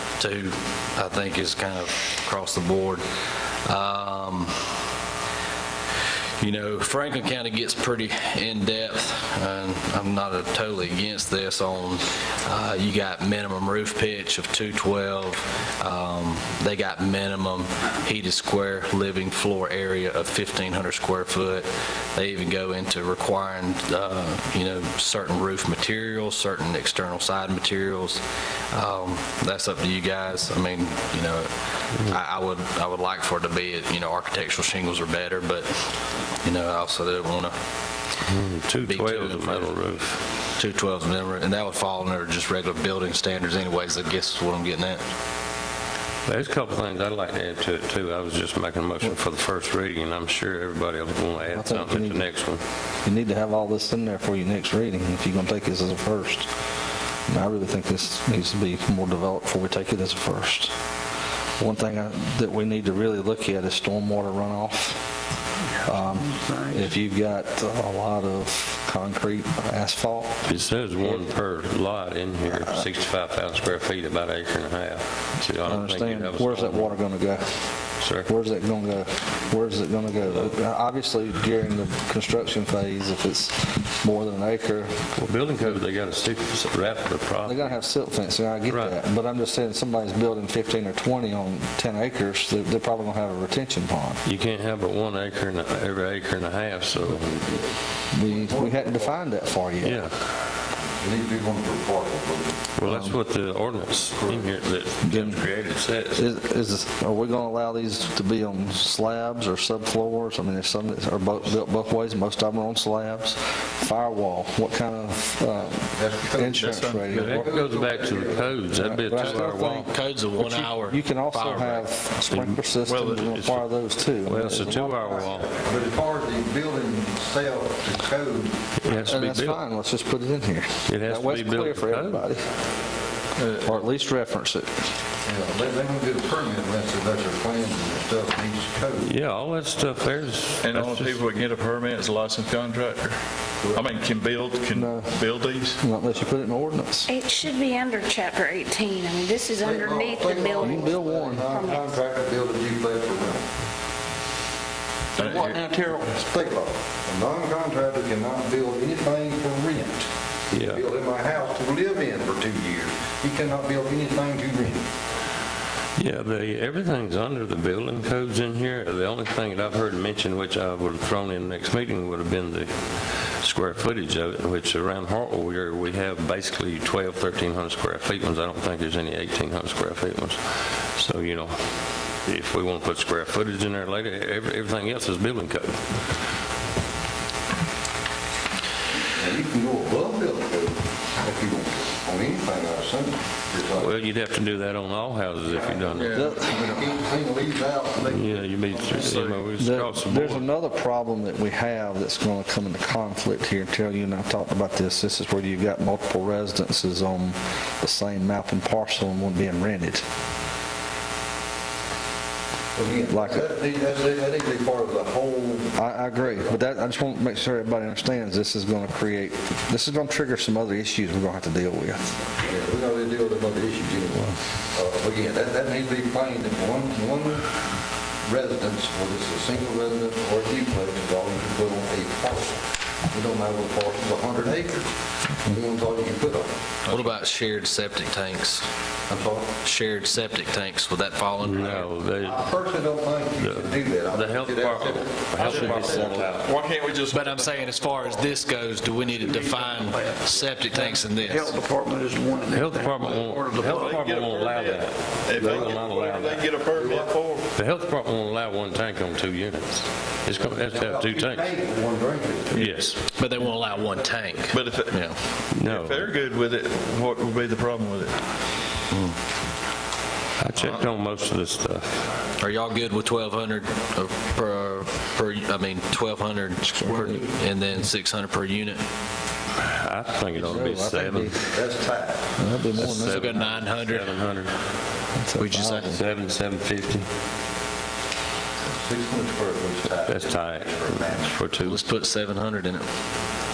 Two, I think, is kind of across the board. Um, you know, Franklin County gets pretty in-depth, and I'm not uh, totally against this on, uh, you got minimum roof pitch of 212, um, they got minimum heated square living floor area of 1,500 square foot. They even go into requiring, uh, you know, certain roof materials, certain external side materials. Um, That's up to you guys. I mean, you know, I I would, I would like for it to be, you know, architectural shingles are better, but, you know, I also don't want to, Two Big twelve two. is metal roof. 212's minimum, and that would fall under just regular building standards anyways, I guess is what I'm getting at. There's a couple things I'd like to add to it, too. I was just making a motion for the first reading, and I'm sure everybody will want to I add think we something to need the next one. You need to have all this in there for your next reading if you're going to take this as a first. And I really think this needs to be more developed before we take it as a first. One thing I- that we need to really look at is stormwater runoff. Um, If you've got a lot of concrete, asphalt, It says one per lot in here, 65,000 square feet, about an acre and a half. So I I don't think you'd understand, have a where's that storm- water going to go? Sir? Where's that going to go? Where's it going to go? Obviously, during the construction phase, if it's more than an acre, Well, building code, they got to stick, wrap the they're problem. going to have silt fencing, I get Right. that. But I'm just saying, somebody's building 15 or 20 on 10 acres, they're- they're probably going to have a retention pond. You can't have but one acre and, a- every acre and a half, so, We we hadn't defined that for you. yeah. Well, that's what the ordinance in here that Jim created says. Is, is- are we going to allow these to be on slabs or subfloors? I mean, there's some that are both, built both ways, most of them are on slabs. Firewall, what kind of uh, insurance rating? But That goes back to the codes. That'd be a But I still two-hour think- walk. Codes of one But you- hour. You can also fire have rate. sprinkler systems and it's- require those too. Well, it's a two-hour walk. But as far as the building itself, the code, It has to And be that's built. fine, let's just put it in here. It has That to way be it's built clear to for code. everybody. Or at least reference it. uh, they they don't get a permit unless there's their plans and stuff needs code. Yeah, all that stuff there's. And the only people that get a permit is a licensed contractor. I mean, can build, can No. build these? Not Unless you put it in ordinance. It should be under chapter 18. I mean, this is State law- underneath the state law building. won't Bill let a Warren. Non-contractor build a duplex for rent. And State law, a non-contractor cannot build anything for rent. He Yeah. Built in my house to live in for two years. He cannot build anything to rent. Yeah, the, everything's under the building codes in here. The only thing that I've heard mentioned, which I would have thrown in next meeting, would have been the square footage of it, which around Hartwell, we are- we have basically 12, 1,300 square feet ones. I don't think there's any 1,800 square feet ones. So, you know, if we want to put square footage in there later, every- everything else is building code. Now, you can go above building code if you want, on anything, I assume. It's like- Well, you'd have to do that on all houses if you done it. Anything leaves out, they Yeah, you'd be, you know, it's There- across the There's board. another problem that we have that's going to come into conflict here, Terry, you and I talked about this, this is where you've got multiple residences on the same map and parcel and one being rented. Again, Like- that- That's, that needs to be part of the whole, I, I agree, but that, I just want to make sure everybody understands this is going to create, this is going to trigger some other issues we're going to have to deal with. yeah, we're gonna deal with other issues anyway. Uh, but Again, that, that needs to be plain, that one, one residence, whether it's a single residence or a duplex, is all you can put on a parcel. We don't matter what parcel, a hundred acres, one's all you can put on. What about shared septic tanks? I'm sorry. Shared septic tanks, would that fall under? there? No, they, I personally don't think you should do that. I the think health you'd have to- department, the health department won't allow it. Why can't we just? But I'm saying, as far as this goes, do we need to define septic tanks in this? Health department is the one that... Health department won't, the health They get department a won't allow permit. that. If They they will get- not allow whatever that. they get a permit for, The health department won't allow one tank on two units. It's going to have to have two tanks. Hey, One drink is. Yes. But they won't allow one tank. but if, it- Yeah. No. if they're good with it, what would be the problem with it? I checked on most of this stuff. Are y'all good with 1,200 of- per, per, I mean, 1,200 per- and then 600 per unit? I think it ought to No, I be think seven, That's tight. That'd be more than So go 900, seven hundred, would you say? seven, seven fifty. Six hundred square foot's tight. That's tight for two. Let's put 700 in it.